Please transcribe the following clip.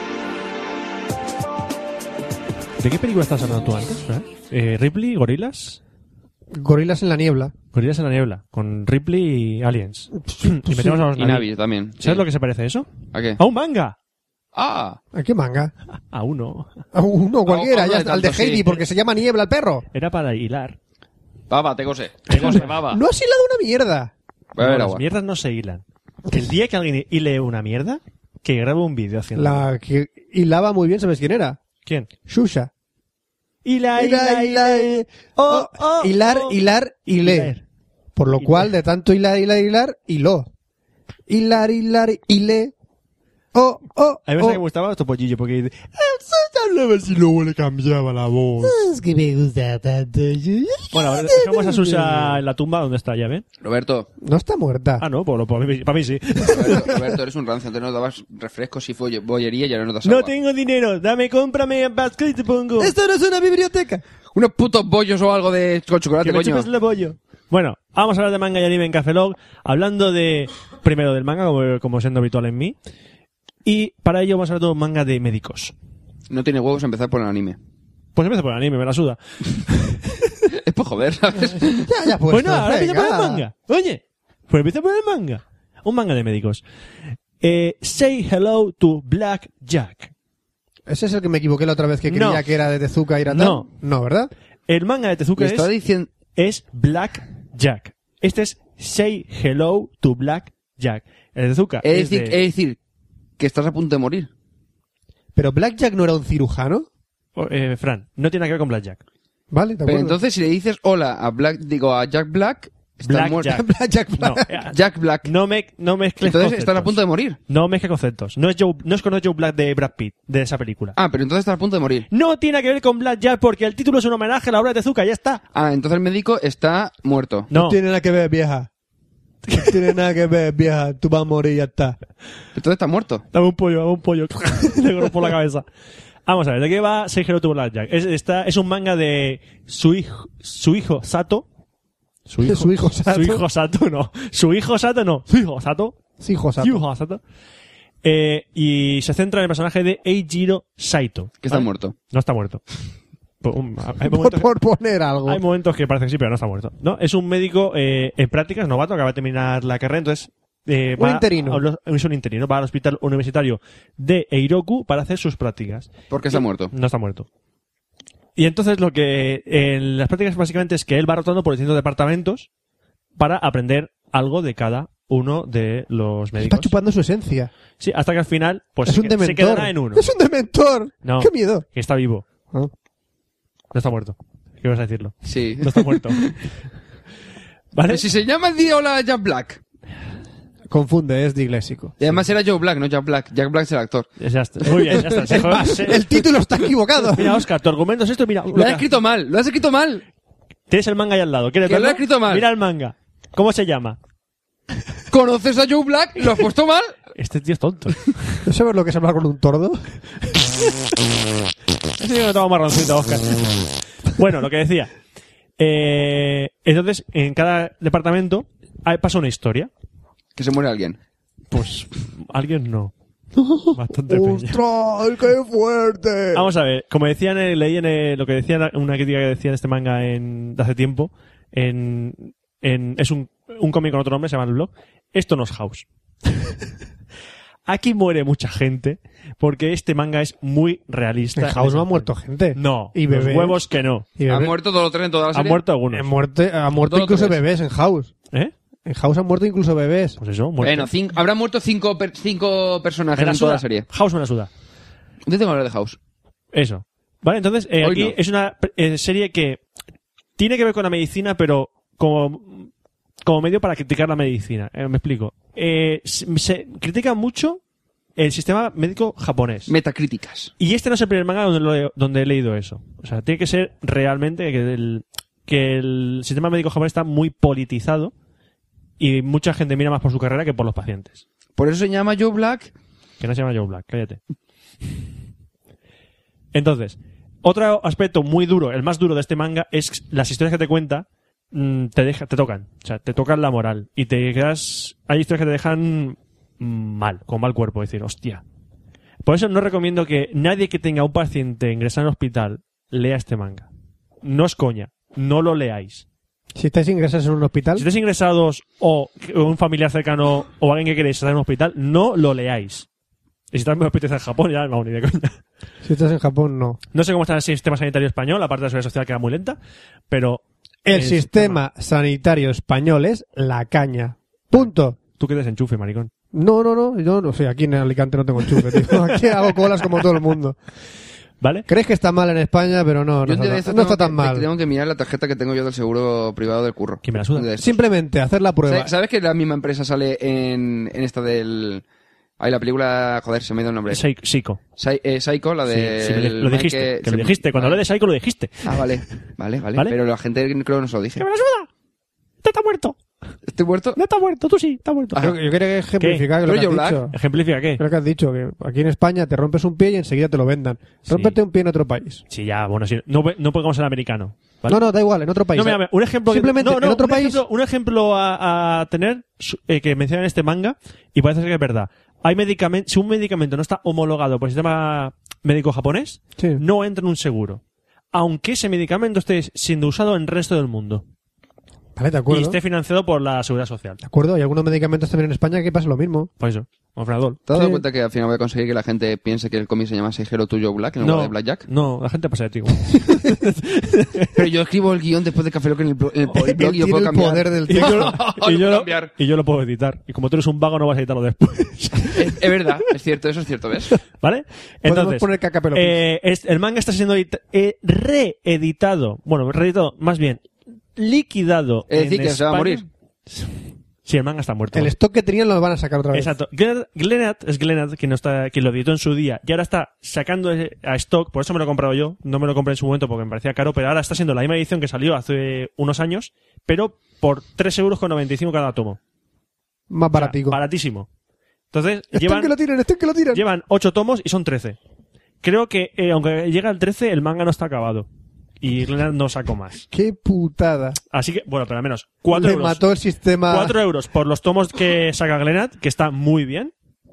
¿De qué película estás hablando tú antes? Eh, Ripley, Gorilas. Gorilas en la niebla. Gorilas en la niebla. Con Ripley y aliens. y metemos a los Y Navi también. Pues ¿Sabes lo que se parece eso? ¿A qué? ¡A un manga! ¡Ah! ¿A qué manga? A uno. A uno cualquiera, a uno ya de está, al de tantos, sí. Heidi, porque se llama niebla el perro. Era para hilar. Baba, te cose. Te cose, baba. No has hilado una mierda. Voy a No, ver las agua. mierdas no se hilan. El día que alguien hile una mierda, que grabe un vídeo haciendo. La que hilaba muy bien, ¿sabes quién era? ¿Quién? Shusha. Hila, hila, Hila, hila. hila, oh, oh, hilar, oh. hilar, hilé. Hilar. Por lo Hilar. cual, de tanto hilar, hilar, hilar, hiló. Hilar, hilar, hilé. Oh, oh, A mí me oh. gustaba tu pollillo porque dice, si luego le cambiaba la voz. Ah. Es que me gusta tanto. Bueno, ahora dejamos a Susha en la tumba donde está, ¿ya ven? Roberto, No está muerta. Ah, no, por, por mí, para mí sí. Roberto, Roberto, eres un rancio. Antes no dabas refrescos y folle- bollería y ahora no das no agua. tengo dinero, dame, cómprame a Pascu y te pongo. Esto no es una biblioteca. Unos putos bollos o algo de con chocolate, que me coño. chupes el pollo. Bueno, vamos a hablar de manga y anime en Café Log, hablando de, primero del manga, como, como siendo habitual en mí, y para ello vamos a hablar de un manga de médicos. No tiene huevos empezar por el anime. Pues empieza por el anime, me la suda. Es por joder, ¿sabes? Ya, ya, pues. Bueno, ahora empieza por el manga. Oye, pues empieza por el manga. Un manga de médicos. Eh, say hello to Black Jack. Ese es el que me equivoqué la otra vez que creía No. que era de Tezuka y era No. tal. No, ¿verdad? El manga de Tezuka Me es, está diciendo... es Black Jack. Este es Say hello to Black Jack. El de Tezuka Es es decir, de- es decir, que estás a punto de morir. Pero Blackjack no era un cirujano. eh, Fran, no tiene nada que ver con Black Jack. Vale, de Pero acuerdo. entonces si le dices hola a Black, digo a Jack Black, estás Black muerto. Jack. Blackjack. No, eh, Jack Black. no, me, no mezcles Entonces conceptos. estás a punto de morir. No mezcles conceptos. No es, Joe, no es con Joe Black de Brad Pitt, de esa película. Ah, pero entonces estás a punto de morir. No tiene que ver con Black Jack porque el título es un homenaje a la obra de Tezuka, ya está. Ah, entonces el médico está muerto. No, tiene nada que ver, vieja. No tiene nada que ver, vieja. Tú vas a morir y ya está. Entonces está muerto. Dame un pollo, dame un pollo. Le corro por la cabeza. Vamos a ver, ¿de qué va Seijiro to Blackjack? Es, está, es un manga de su hijo, su hijo Sato. Su Su hijo Sato. Su hijo Sato, no. Su hijo Sato, no. Su hijo Sato. Sí, José. Su hijo Sato. Eh, y se centra en el personaje de Eijiro Saito. Que está ¿vale? muerto. No está muerto. Por un- hay, momentos Por, que, por poner algo. hay momentos que parece que sí, pero no está muerto. No, es un médico eh, en prácticas, novato, acaba de terminar la carrera, entonces... eh, Un va interino. a los- es un interino. Va al hospital universitario de Eiroku para hacer sus prácticas. Porque está muerto. No está muerto. Y entonces lo que en las prácticas básicamente es que él va rotando por distintos departamentos para aprender algo de cada uno de los Está médicos. chupando su esencia. Sí, hasta que al final, pues es se, un que- se dementor. quedará en uno. Es un dementor. No. Qué miedo. Que está vivo. Ah. No está muerto. ¿Qué vas a decirlo? Sí. No está muerto. ¿Vale? Pero Si se llama Diola Jack Black. Confunde, es diglésico. Y además era Joe Black, no Jack Black. Jack Black es el actor. Ya está. Muy bien, ya está. Se jod- se- Ah, El título está equivocado. Mira, Oscar, tu argumento es esto. Mira, Lo has Luca, escrito mal, lo has escrito mal. tienes el manga ahí al lado. ¿Quieres Que lo he verlo? escrito mal. Mira el manga. ¿Cómo se llama? ¿Conoces a Joe Black? ¿Lo has puesto mal? Este tío es tonto. ¿No sabes lo que es hablar con un tordo? Ese tío no toma marroncito, Oscar. Bueno, lo que decía. Eh, entonces, en cada departamento hay- pasa una historia. Que se muere alguien. Pues, alguien no. Bastante peña. ¡Ostras, qué fuerte! Vamos a ver, como decían, eh, leí en eh, lo que decía en la- una crítica que decía en este manga en, de hace tiempo, en, en- es un, un cómic con otro nombre, se llama el blog. Esto no es House. Aquí muere mucha gente porque este manga es muy realista. En House no ha muerto gente. No, Y los bebés. huevos que no. Y Ha bebés. muerto todos los tres en toda la Han serie. muerto algunos. En muerte, ha muerto Todo incluso tres. bebés en House. ¿Eh? En House han muerto incluso bebés. Pues eso, muerto. Bueno, cin- habrán muerto cinco, per- cinco personajes Me la en toda suda. la serie. House me la suda. Yo tengo que hablar de House. Eso. Vale, entonces, eh, Hoy aquí no. es una eh, serie que tiene que ver con la medicina, pero como, como medio para criticar la medicina. Eh, me explico. Eh, se, se critica mucho el sistema médico japonés. Metacríticas. y este no es el primer manga donde, lo he, donde he leído eso. O sea, tiene que ser realmente que el, que el sistema médico japonés está muy politizado y mucha gente mira más por su carrera que por los pacientes. Por eso se llama Joe Black. Que no se llama Joe Black, cállate. Entonces, otro aspecto muy duro, el más duro de este manga, es las historias que te cuenta mm, te, deja, te tocan. O sea, te tocan la moral. Y te quedas. Hay historias que te dejan mm, mal, con mal cuerpo. Es decir, hostia. Por eso no recomiendo que nadie que tenga un paciente ingresado en el hospital lea este manga. No es coña. No lo leáis. Si estáis ingresados en un hospital, Si estáis ingresados o un familiar cercano o alguien que queréis estar en un hospital, no lo leáis. Y si estáis en un hospital en Japón, ya no, ni de coña. si estás en Japón, no. No sé cómo está el sistema sanitario español, la parte de la seguridad social queda muy lenta, pero... El, sistema sanitario español es la caña. Punto. Tú que desenchufe, maricón. No, no, no. Yo no sé. Aquí en Alicante no tengo chupe, tío. Aquí hago colas como todo el mundo. ¿Vale? Crees que está mal en España, pero no. No, Yo un día de está, estos tan- no tengo está tan que- mal. Tengo que mirar la tarjeta que tengo yo del seguro privado del curro. Que me la suda. Un día de estos. Simplemente hacer la prueba. ¿Sabes- ¿Sabes que la misma empresa sale en, en esta del... Ahí la película... Joder, se me ha ido el nombre. Psy- Psycho. Sai- eh, Psycho, la Sí, de... sí, lo- lo dijiste. Que, lo dijiste. Cuando hablé de Psycho lo dijiste. Ah, vale, vale, vale, ¿Vale? Pero la gente creo que no se lo dije. ¡Que me la suda! ¡Te está muerto! ¿Estoy muerto? ¡No está muerto! Tú sí, está muerto. Ah. Yo, yo quería ejemplificar lo ¿Pero que yo has black? dicho. ¿Ejemplifica qué? Creo que has dicho que aquí en España te rompes un pie y enseguida te lo vendan. Sí. Rómpete un pie en otro país. Sí, ya, bueno, sí. No, ve- no pongamos el americano. ¿vale? No, no, da igual, en otro país. No, mira, mira, un ejemplo. que- Simplemente, no, no, en otro un país. ejemplo- un ejemplo a, a tener su- eh, que menciona en este manga, y parece ser que es verdad. Hay medicamen- si un medicamento no está homologado por el sistema médico japonés, Sí. no entra en un seguro. Aunque ese medicamento esté siendo usado en el resto del mundo Vale, de y este- acuerdo. esté financiado por la seguridad social. De acuerdo, hay algunos medicamentos también en España que pasa lo mismo. Por eso, Ofradol. ¿Te has dado Sí. cuenta que al final voy a conseguir que la gente piense que el cómic se llama Seijero Tuyo Black en lugar de Blackjack? no, la gente pasa de ti. Pero yo escribo el guión después de Café Lock en el, blo- en el Él blog y yo tiene puedo el cambiar. poder del Y yo, lo- y, yo lo, cambiar. y yo lo puedo editar. Y como tú eres un vago, no vas a editarlo después. Es, es verdad, es cierto, eso es cierto, ¿ves? ¿Vale? Podemos Entonces, poner caca pelo eh, es- el manga está siendo edit- eh, reeditado. Bueno, reeditado, más bien, liquidado. Es decir, en que se va a España. morir. Sí, el manga está muerto. El stock que tenían lo van a sacar otra vez. Pues Exacto. Glenad, Glenad- es Glenad quien, no está, quien lo editó en su día y ahora está sacando ese- a stock, por eso me lo he comprado yo, no me lo compré en su momento porque me parecía caro, pero ahora está siendo la misma edición que salió hace unos años, pero por 3,95 euros cada tomo. Más O sea, baratico. baratísimo. Entonces, Stock llevan, que lo tiran, stock que lo tiran. Llevan 8 tomos y son 13. Creo que, eh, aunque llega al 13, el manga no está acabado. Y Glenad no sacó más. Qué putada. Así que, bueno, pero al menos 4 Le euros. mató el sistema. 4 euros por los tomos que saca Glenad, que está muy bien.